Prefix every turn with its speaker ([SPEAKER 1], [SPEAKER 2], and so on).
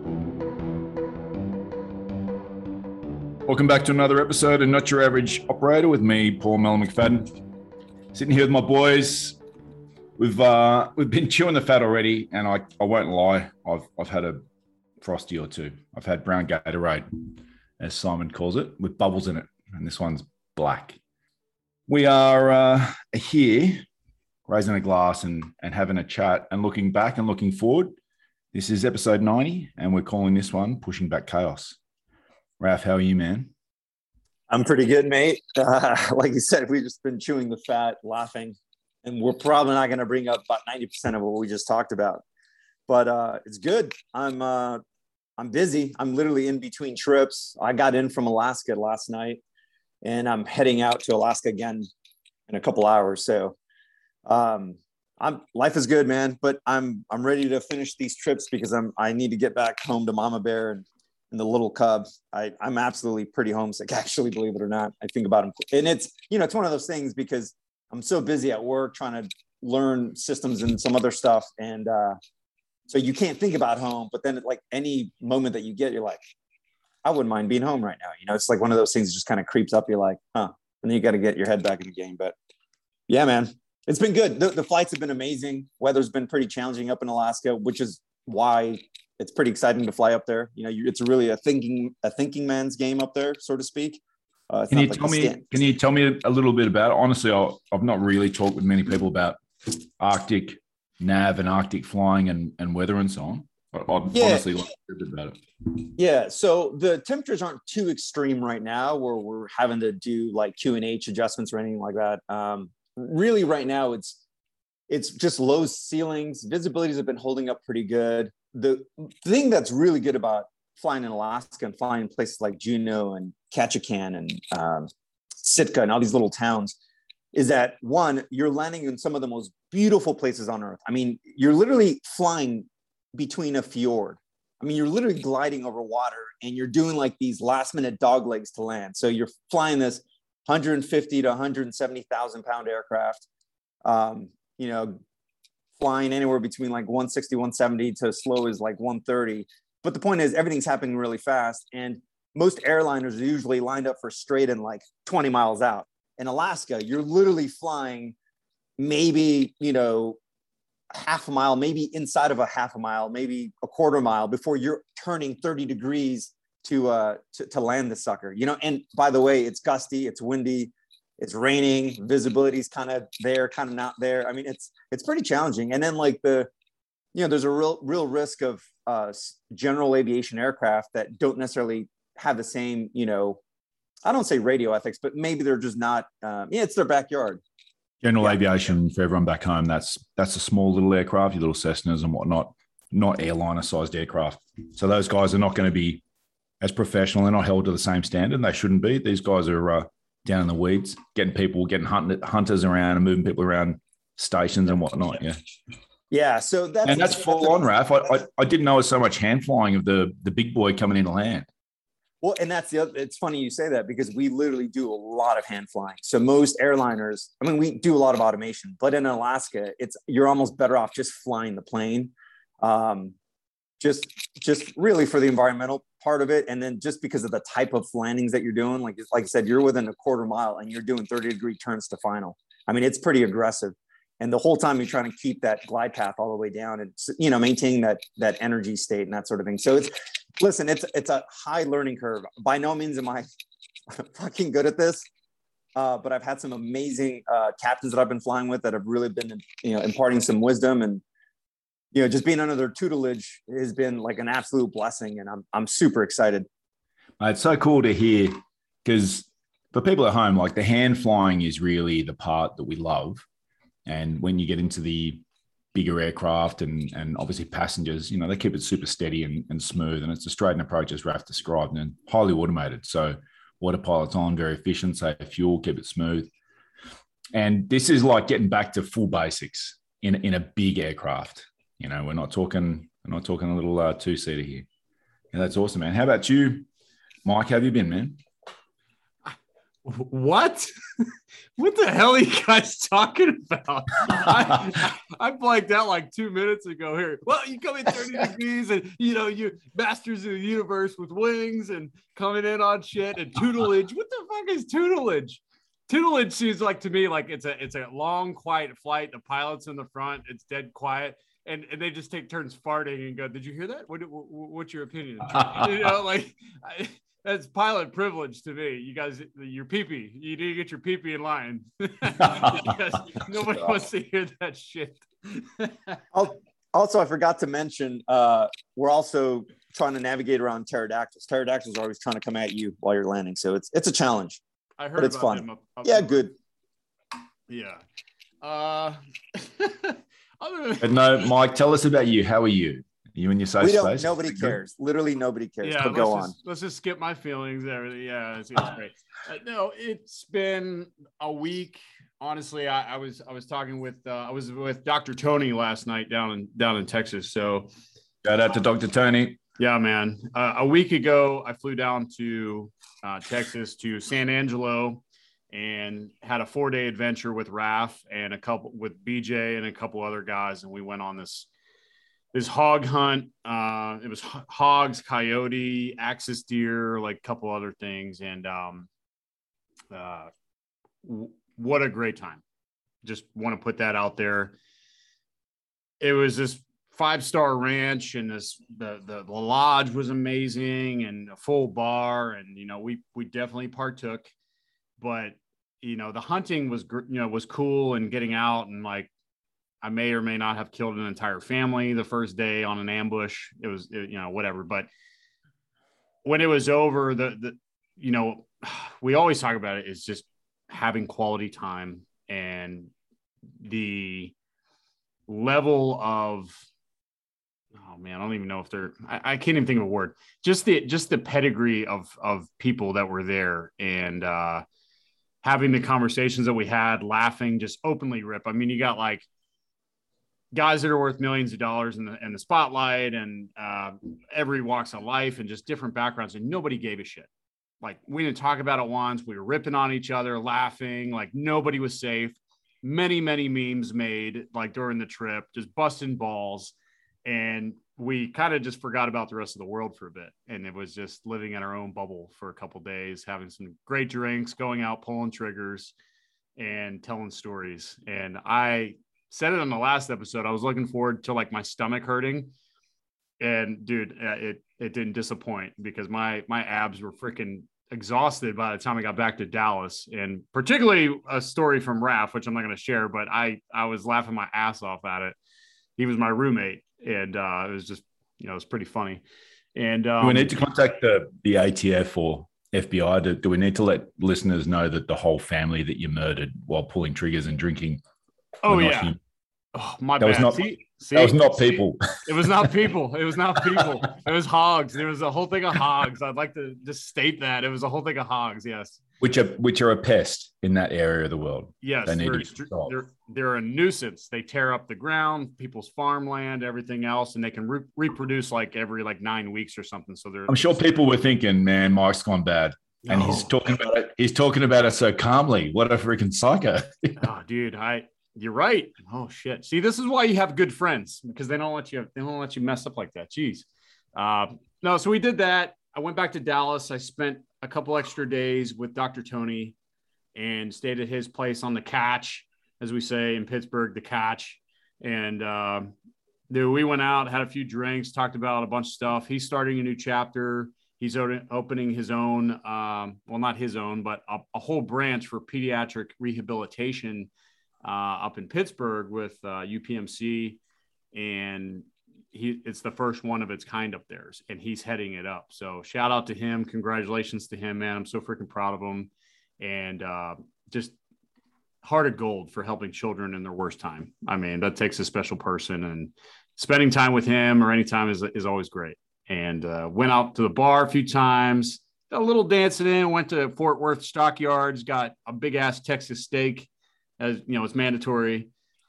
[SPEAKER 1] Welcome back to another episode of Not Your Average Operator with me, Paul Mel McFadden. Sitting here with my boys. We've uh, we've been chewing the fat already, and I, I won't lie, I've I've had a frosty or two. I've had brown Gatorade, as Simon calls it, with bubbles in it, and this one's black. We are uh, here raising a glass and and having a chat and looking back and looking forward. This is episode 90, and we're calling this one Pushing Back Chaos. Raf, how are you, man?
[SPEAKER 2] I'm pretty good, mate. Uh, like you said, we've just been chewing the fat, laughing, and we're probably not going to bring up about 90% of what we just talked about. But uh, it's good. I'm uh, I'm busy. I'm literally in between trips. I got in from Alaska last night, and I'm heading out to Alaska again in a couple hours. So, um, I'm life is good, man. But I'm I'm ready to finish these trips because I'm I need to get back home to Mama Bear and and the little cub. I, I'm absolutely pretty homesick, actually, believe it or not. I think about him. And it's, you know, it's one of those things because I'm so busy at work trying to learn systems and some other stuff. And uh, so you can't think about home, but then like any moment that you get, you're like, I wouldn't mind being home right now. You know, it's like one of those things that just kind of creeps up. You're like, huh. And then you got to get your head back in the game. But yeah, man, it's been good. The, the flights have been amazing. Weather's been pretty challenging up in Alaska, which is why it's pretty exciting to fly up there. You know, you, it's really a thinking a thinking man's game up there, so to speak.
[SPEAKER 1] Uh, can you like tell me? Can you tell me a little bit about? It? Honestly, i have not really talked with many people about Arctic nav and Arctic flying and, and weather and so on. I'd yeah. honestly like about it.
[SPEAKER 2] Yeah, so the temperatures aren't too extreme right now, where we're having to do like QNH adjustments or anything like that. Um, really, right now it's it's just low ceilings. Visibilities have been holding up pretty good the thing that's really good about flying in Alaska and flying in places like Juneau and Ketchikan and um, Sitka and all these little towns is that one, you're landing in some of the most beautiful places on earth. I mean, you're literally flying between a fjord. I mean, you're literally gliding over water and you're doing like these last minute dog legs to land. So you're flying this 150 to 170,000 pound aircraft, um, you know, flying anywhere between like 160, 170 to slow as like 130. But the point is, everything's happening really fast. And most airliners are usually lined up for straight and like 20 miles out. In Alaska, you're literally flying maybe, you know, half a mile, maybe inside of a half a mile, maybe a quarter mile before you're turning 30 degrees to uh to, to land the sucker. You know, and by the way, it's gusty, it's windy, it's raining visibility's kind of there kind of not there i mean it's it's pretty challenging and then like the you know there's a real real risk of uh, general aviation aircraft that don't necessarily have the same you know i don't say radio ethics but maybe they're just not um, yeah it's their backyard
[SPEAKER 1] general yeah. aviation for everyone back home that's that's a small little aircraft your little cessnas and whatnot not airliner sized aircraft so those guys are not going to be as professional they're not held to the same standard they shouldn't be these guys are uh, down in the weeds, getting people, getting hunt, hunters around and moving people around stations and whatnot. Yeah.
[SPEAKER 2] Yeah. So that's
[SPEAKER 1] and that's full on, Raf. I, I, I didn't know it was so much hand flying of the the big boy coming into land.
[SPEAKER 2] Well, and that's the other, it's funny you say that because we literally do a lot of hand flying. So most airliners, I mean, we do a lot of automation, but in Alaska, it's you're almost better off just flying the plane. Um, just just really for the environmental part of it and then just because of the type of landings that you're doing like like i said you're within a quarter mile and you're doing 30 degree turns to final i mean it's pretty aggressive and the whole time you're trying to keep that glide path all the way down and you know maintaining that that energy state and that sort of thing so it's listen it's it's a high learning curve by no means am i fucking good at this uh, but i've had some amazing uh, captains that i've been flying with that have really been you know imparting some wisdom and you know, just being under their tutelage has been like an absolute blessing, and I'm I'm super excited.
[SPEAKER 1] It's so cool to hear because for people at home, like the hand flying is really the part that we love, and when you get into the bigger aircraft and and obviously passengers, you know, they keep it super steady and, and smooth, and it's a straight and approach as Raf described, and highly automated. So autopilot's on, very efficient, save fuel, keep it smooth. And this is like getting back to full basics in in a big aircraft. You know, we're not talking, we're not talking a little uh, two seater here. Yeah, that's awesome, man. How about you, Mike? How have you been, man?
[SPEAKER 3] What? what the hell are you guys talking about? I, I blanked out like two minutes ago here. Well, you come in 30 degrees and you know, you masters of the universe with wings and coming in on shit and tutelage. What the fuck is tutelage? Tutelage seems like to me like it's a it's a long, quiet flight. The pilot's in the front, it's dead quiet. And, and they just take turns farting and go, Did you hear that? What, what what's your opinion? you know, like I, that's pilot privilege to me. You guys, your peepee, you need to get your peepee in line because nobody wants to hear that shit.
[SPEAKER 2] also, I forgot to mention, uh, we're also trying to navigate around pterodactyls. Pterodactyls are always trying to come at you while you're landing, so it's it's a challenge.
[SPEAKER 3] I heard
[SPEAKER 2] but it's fun.
[SPEAKER 3] Up, up
[SPEAKER 2] yeah, good.
[SPEAKER 3] Yeah. Uh,
[SPEAKER 1] but no, Mike, tell us about you. How are you? You and your safe
[SPEAKER 2] we don't,
[SPEAKER 1] space.
[SPEAKER 2] Nobody cares. Literally nobody cares.
[SPEAKER 3] Yeah,
[SPEAKER 2] but go
[SPEAKER 3] let's
[SPEAKER 2] on.
[SPEAKER 3] Let's just skip my feelings. Everything. Yeah, it's, it's great. Uh, no, it's been a week. Honestly, I, I was I was talking with uh, I was with Dr. Tony last night down in down in Texas. So
[SPEAKER 1] shout out to Dr. Tony.
[SPEAKER 3] Yeah, man. Uh, a week ago, I flew down to uh, Texas to San Angelo and had a four day adventure with Raf and a couple with BJ and a couple other guys, and we went on this this hog hunt. Uh, it was hogs, coyote, axis deer, like a couple other things, and um, uh, w- what a great time! Just want to put that out there. It was this five star ranch, and this the, the the lodge was amazing, and a full bar, and you know we we definitely partook, but you know the hunting was you know was cool and getting out and like I may or may not have killed an entire family the first day on an ambush. It was, it, you know, whatever. But when it was over, the, the, you know, we always talk about it is just having quality time and the level of, oh man, I don't even know if they're, I, I can't even think of a word. Just the, just the pedigree of, of people that were there and, uh, having the conversations that we had, laughing, just openly rip. I mean, you got like, guys that are worth millions of dollars in the in the spotlight and uh, every walks of life and just different backgrounds and nobody gave a shit. Like we didn't talk about it once. We were ripping on each other laughing. Like nobody was safe. Many many memes made like during the trip just busting balls. And we kind of just forgot about the rest of the world for a bit. And it was just living in our own bubble for a couple days having some great drinks going out pulling triggers and telling stories. And i said it on the last episode. I was looking forward to like my stomach hurting, and dude, uh, it it didn't disappoint because my my abs were freaking exhausted by the time I got back to Dallas. And particularly a story from Raf, which I'm not going to share, but I I was laughing my ass off at it. He was my roommate, and uh, it was just you know it was pretty funny. And um,
[SPEAKER 1] we need to contact the the ATF or FBI. Do, do we need to let listeners know that the whole family that you murdered while pulling triggers and drinking?
[SPEAKER 3] Oh yeah. Oh, my
[SPEAKER 1] that
[SPEAKER 3] bad.
[SPEAKER 1] was not
[SPEAKER 3] see, see,
[SPEAKER 1] that was not
[SPEAKER 3] see?
[SPEAKER 1] people.
[SPEAKER 3] It was not people. It was not people. it was hogs. There was a whole thing of hogs. I'd like to just state that it was a whole thing of hogs. Yes.
[SPEAKER 1] Which are which are a pest in that area of the world.
[SPEAKER 3] Yes,
[SPEAKER 1] They need
[SPEAKER 3] they're, they're they're a nuisance. They tear up the ground, people's farmland, everything else, and they can re- reproduce like every like nine weeks or something. So they're.
[SPEAKER 1] I'm sure people were thinking, "Man, Mike's gone bad," and he's talking about it. He's talking about it so calmly. What a freaking psycho!
[SPEAKER 3] oh, dude, I you're right. Oh shit. See, this is why you have good friends because they don't let you they don't let you mess up like that. Jeez. Uh, no, so we did that. I went back to Dallas. I spent a couple extra days with Dr. Tony and stayed at his place on the catch, as we say in Pittsburgh, the catch. And uh, dude, we went out, had a few drinks, talked about a bunch of stuff. He's starting a new chapter. He's opening his own, um, well, not his own, but a, a whole branch for pediatric rehabilitation up in Pittsburgh with uh, UPMC, and he it's the first one of its kind up there, and he's heading it up. So shout out to him, congratulations to him, man! I'm so freaking proud of him, and uh, just heart of gold for helping children in their worst time. I mean, that takes a special person, and spending time with him or anytime is is always great. And uh, went out to the bar a few times, a little dancing in. Went to Fort Worth Stockyards, got a big ass Texas steak as you know, it's mandatory.